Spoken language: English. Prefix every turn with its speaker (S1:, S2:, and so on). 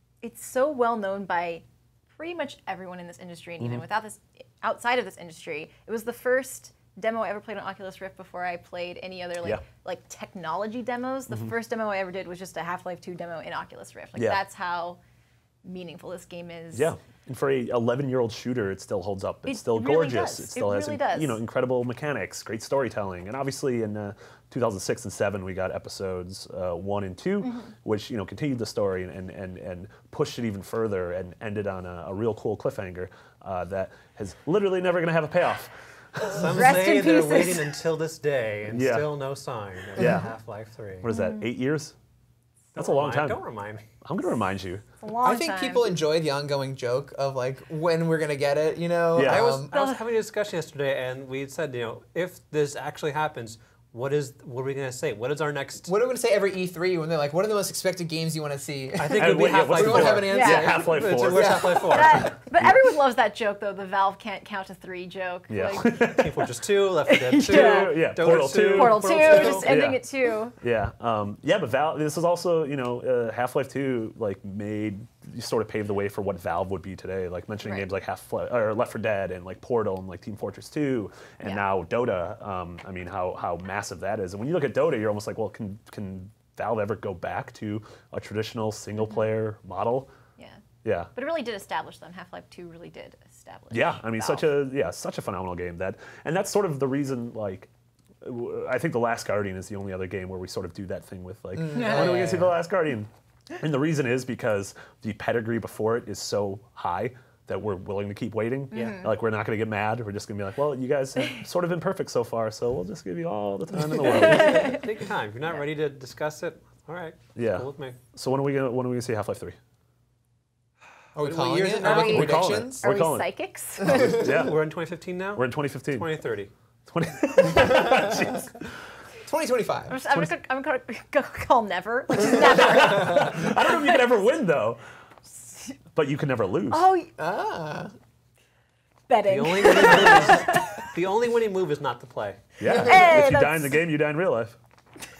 S1: it's so well known by pretty much everyone in this industry, and even mm-hmm. without this, outside of this industry, it was the first demo I ever played on Oculus Rift before I played any other like
S2: Yeah.
S1: like technology demos. The mm-hmm. first demo I ever did was just a Half Life Two demo in Oculus Rift. Like
S2: Yeah.
S1: that's how meaningful this game is.
S2: Yeah. And for a 11 year old shooter, it still holds up. It's
S1: It
S2: still
S1: really
S2: gorgeous.
S1: does.
S2: It still
S1: It
S2: has
S1: really
S2: in-
S1: does.
S2: you know incredible mechanics, great storytelling, and obviously in uh, 2006 and seven we got episodes uh, one and 2
S1: Mm-hmm.
S2: which you know continued the story and and and pushed it even further and ended on a, a real cool cliffhanger uh, that is literally never going to have a payoff.
S3: Some
S1: Rest
S3: say
S1: in
S3: they're
S1: pieces.
S3: waiting until this day and
S2: Yeah.
S3: still no sign of
S2: Yeah.
S3: Half-Life 3.
S2: What is that? Eight years? That's a
S3: Don't
S2: long
S3: remind-
S2: time.
S3: Don't remind me.
S2: I'm going to remind you.
S1: It's a long
S4: I think
S1: time.
S4: people enjoy the ongoing joke of like when we're gonna get it. You know.
S2: Yeah.
S3: I was,
S4: Um,
S3: I was having a discussion yesterday, and we said, you know, if this actually happens, what is what are we going to say? What is our next?
S4: what are we gonna say every E3 when they're like, "What are the most expected games you want to see?"
S3: I think
S2: And
S3: it would be
S2: wait, yeah, what's
S3: Half-Life
S4: we don't
S3: 4.
S4: have an answer.
S1: Yeah.
S2: Yeah, Half-Life 4.
S3: Where's
S4: Yeah.
S3: Half-Life 4?
S1: That- but everyone loves that joke though. The Valve can't count to three joke.
S2: Yeah.
S1: Like,
S3: Team Fortress 2, Left 4 Dead 2,
S1: Yeah.
S2: Yeah,
S3: Dota
S2: Portal 2.
S1: Portal 2, just ending
S2: Yeah.
S1: it too.
S2: Yeah, um, yeah, but Valve. This is also, you know, uh, Half-Life 2 like made sort of paved the way for what Valve would be today. Like mentioning
S1: Right.
S2: games like Half or Left 4 Dead and like Portal and like Team Fortress 2 and
S1: Yeah.
S2: now Dota. Um, I mean, how how massive that is. And when you look at Dota, you're almost like, well, can can Valve ever go back to a traditional single-player model?
S1: Yeah.
S2: Yeah.
S1: But it really did establish them. Half Life 2 really did establish.
S2: Yeah, I mean, such a yeah, such a phenomenal game that, and that's sort of the reason. Like, I think the Last Guardian is the only other game where we sort of do that thing with like, when are we gonna see the Last Guardian? And the reason is because the pedigree before it is so high that we're willing to keep waiting.
S3: Yeah.
S1: Mm-hmm.
S2: Like we're not going to get mad. We're just going to be like, well, you guys have sort of been perfect so far, so we'll just give you all the time in the world.
S3: Take your time. If you're not ready to discuss it, all right.
S2: Yeah.
S3: Cool with me.
S2: so when are we gonna when are we gonna see Half Life Three?
S4: Are we
S3: What
S4: calling
S3: years
S4: it?
S3: is it
S4: Are
S3: now?
S4: we making
S2: We're calling it.
S1: Are
S2: We're
S1: we
S2: calling it.
S1: psychics?
S2: Yeah,
S3: We're in 2015 now?
S2: we're in 2015.
S3: 2030.
S2: 20
S4: 2025.
S1: I'm just, I'm just gonna, I'm gonna go call never. Like just never.
S2: I don't know if you can ever win though, but you can never lose.
S1: oh, y-
S4: Ah.
S3: The
S1: betting.
S3: only, winning move is, the only winning move is not to play.
S2: Yeah.
S1: Hey,
S2: if you die in the game, you die in real life.